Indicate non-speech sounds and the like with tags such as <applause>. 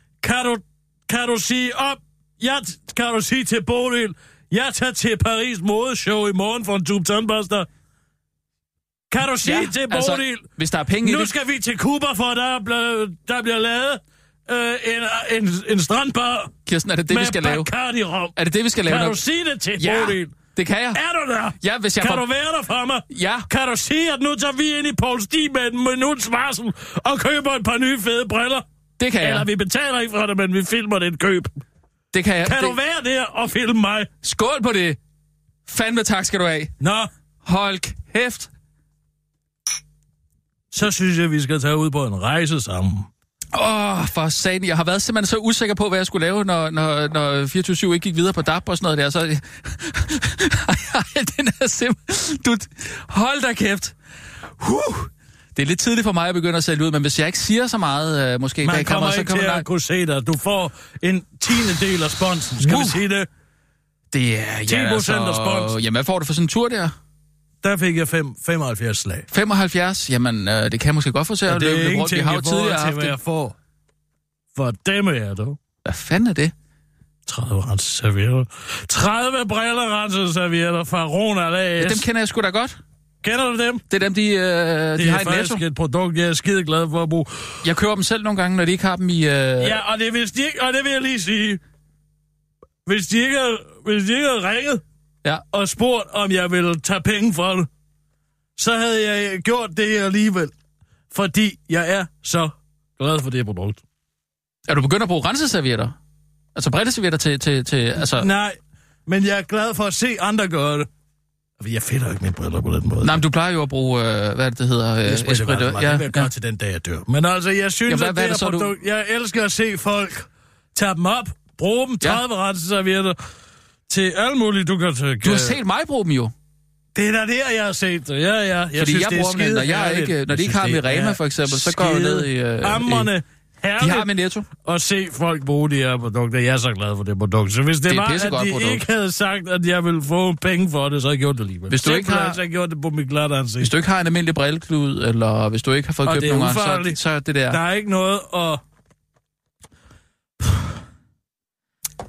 Kan du, kan du sige op? Jeg, t- kan du sige til Bodil, jeg tager til Paris modeshow i morgen for en tube tandbørster? Kan du sige ja. ja, til Bodil, altså... hvis der er penge i Nu det, skal vi til Cuba, for der, ble, der bliver lavet øh, en, en, en strandbar Kirsten, er det det, vi med skal lave? Bacardi-rom. Er det det, vi skal lave? Kan nu? du sige det til Ja, Bodil? det kan Er jeg. du der? Ja, hvis jeg kan får- du være der for mig? Ja. Kan du sige, at nu tager vi ind i Poul Stig med en minuts varsel og køber et par nye fede briller? Det kan Eller jeg. vi betaler ikke for det, men vi filmer det et køb. Det kan jeg. Kan det... du være der og filme mig? Skål på det. Fandme tak skal du have. Nå, Hold kæft. så synes jeg, vi skal tage ud på en rejse sammen. Åh, oh, for satan. Jeg har været simpelthen så usikker på, hvad jeg skulle lave, når, når, når 24 ikke gik videre på DAP og sådan noget der. Så... <laughs> Ej, den er simpelthen... Du... Hold da kæft. Huh. Det er lidt tidligt for mig at begynde at sælge ud, men hvis jeg ikke siger så meget, øh, måske i dag Man i kammeret, kommer ikke til der- at kunne se dig. Du får en tiende del af sponsen, skal vi Uh. sige det? Det er... Ja, altså, 10% af spons. Jamen, hvad får du for sådan en tur der? Der fik jeg fem, 75 slag. 75? Jamen, øh, det kan jeg måske godt få til at Og det løbe er lidt rundt. Vi ingenting har i jo tidligere forhold til, haft hvad det. jeg får. For dem er jeg dog. Hvad fanden er det? 30 renset servietter. 30 briller renset servietter fra Rona LAS. Ja, dem kender jeg sgu da godt. Kender du dem? Det er dem, de, øh, de Det har er i Netto. faktisk et produkt, jeg er skide glad for at bruge. Jeg køber dem selv nogle gange, når de ikke har dem i... Øh... Ja. Ja, og det, hvis de ikke, og det vil jeg lige sige. Hvis de ikke, havde- hvis de ikke havde ringet Ja. og spurgt, om jeg ville tage penge for det, så havde jeg gjort det alligevel. Fordi jeg er så glad for det produkt. Er du begyndt at bruge renseservietter? Altså bredteservietter til... til, til altså... Nej. Nej, men jeg er glad for at se andre gøre det. Fordi Jeg finder jo ikke mine briller på den måde. Nej, men du plejer jo at bruge... Øh, hvad er det, det hedder? Øh, jeg spritter Esprit- ja, meget. Ja, det vil jeg gøre ja. til den dag, jeg dør. Men altså, jeg synes, Ja, ja, hvad- hvad, at hvad er det her det så, du- produkt... Du... Jeg elsker at se folk tage dem op, bruge dem, Ja. 30 ja. renseservietter til alt muligt, du kan tage. Du har set mig bruge dem jo. Det er da der, jeg har set det. Ja, ja. Jeg Fordi jeg bruger dem, skide når jeg herligt. ikke- når de Jeg ikke synes, har det dem i Rema, er for eksempel, så går jeg skide ned i, øh, i- Hammerne De herligt har med netto. at se folk bruge de her produkter. Jeg er så glad for det produkt. Så hvis det, Det er et var, pissegodt at de produkt. ikke havde sagt, at jeg ville få penge for det, så havde jeg gjort det alligevel. Hvis du ikke har- Så havde jeg altså gjort det på mit glatte ansigt. Hvis du ikke har en almindelig brilleklud, eller hvis du ikke har fået Og købt det er nogen, så, ufarligt. så er det der... Der er ikke noget at...